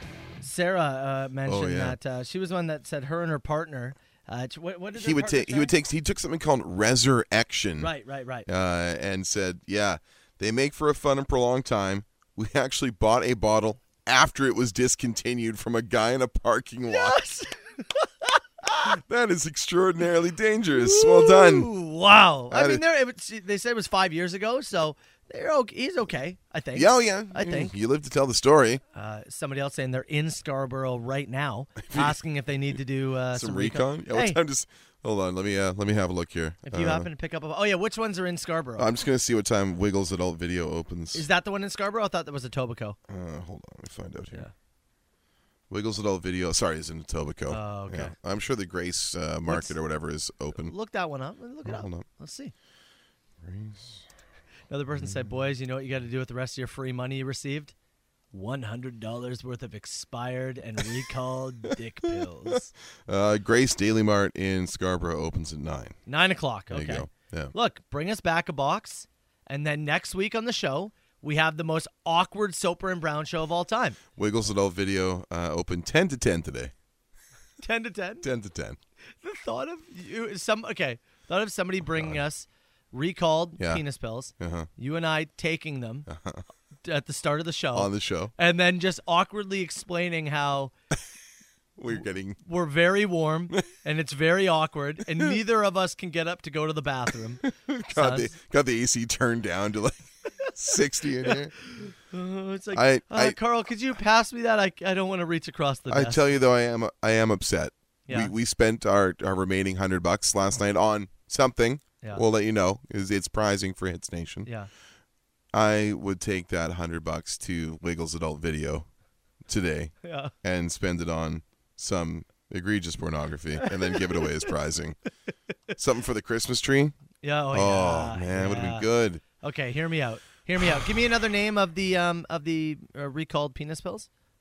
Sarah uh, mentioned Oh, yeah. that uh, she was one that said her and her partner. Uh, ch- what, what did He her would partner take he would say? take he took something called resurrection. Right, right, right. Uh, and said, Yeah, they make for a fun and prolonged time. We actually bought a bottle after it was discontinued from a guy in a parking lot. That is extraordinarily dangerous. Well done. Ooh, wow. I, That mean, is- they're, it was- they said it was five years ago, so they're okay. he's okay, I think. Yeah, oh, yeah. I think. You live to tell the story. Uh, somebody else saying they're in Scarborough right now, asking if they need to do uh, Some, recon. Yeah, Hey, what time does hold on, let me uh, let me have a look here. if you Uh, happen to pick up a. Oh, yeah, which ones are in Scarborough? I'm just gonna see what time Wiggles Adult Video opens. Is that the one in Scarborough? I thought that was a Tobico. uh, hold on, let me find out here. Wiggles Adult Video sorry, is in Etobicoke. Oh, okay. Yeah. I'm sure the Grace uh, Market or whatever is open. Look that one up. Look it up. Hold on. Let's see. Another person Mm. said, "Boys, you know what you got to do with the rest of your free money you received? One hundred dollars worth of expired and recalled dick pills. Uh, Grace Daily Mart in Scarborough opens at nine. Nine o'clock. There Okay. you go. Yeah. Look, bring us back a box, and then next week on the show we have the most awkward Soper and Brown show of all time. Wiggles Adult Video uh, open ten to ten today. Ten to ten. Ten to ten. The thought of you, some okay, thought of somebody bringing us recalled Yeah. penis pills. Uh-huh. You and I taking them at the start of the show. On the show. and then just awkwardly explaining how We're getting we're very warm and it's very awkward and neither of us can get up to go to the bathroom. got the, Sounds- got the AC turned down to like sixty in here. Oh, it's like, I- uh, I- Carl, could you pass me that? I, I don't want to reach across the I desk. tell you though, I am I am upset. Yeah. We we spent our, our remaining hundred bucks last night on something. Yeah. We'll let you know. Is it's prizing for Hits Nation. yeah. I would take that hundred bucks to Wiggles Adult Video today Yeah. and spend it on some egregious pornography and then give it away as prizing. Something for the Christmas tree. Yeah. Oh, Oh yeah, man, would have yeah. been good. Okay, hear me out. Hear me out. Give me another name of the um of the uh, recalled penis pills.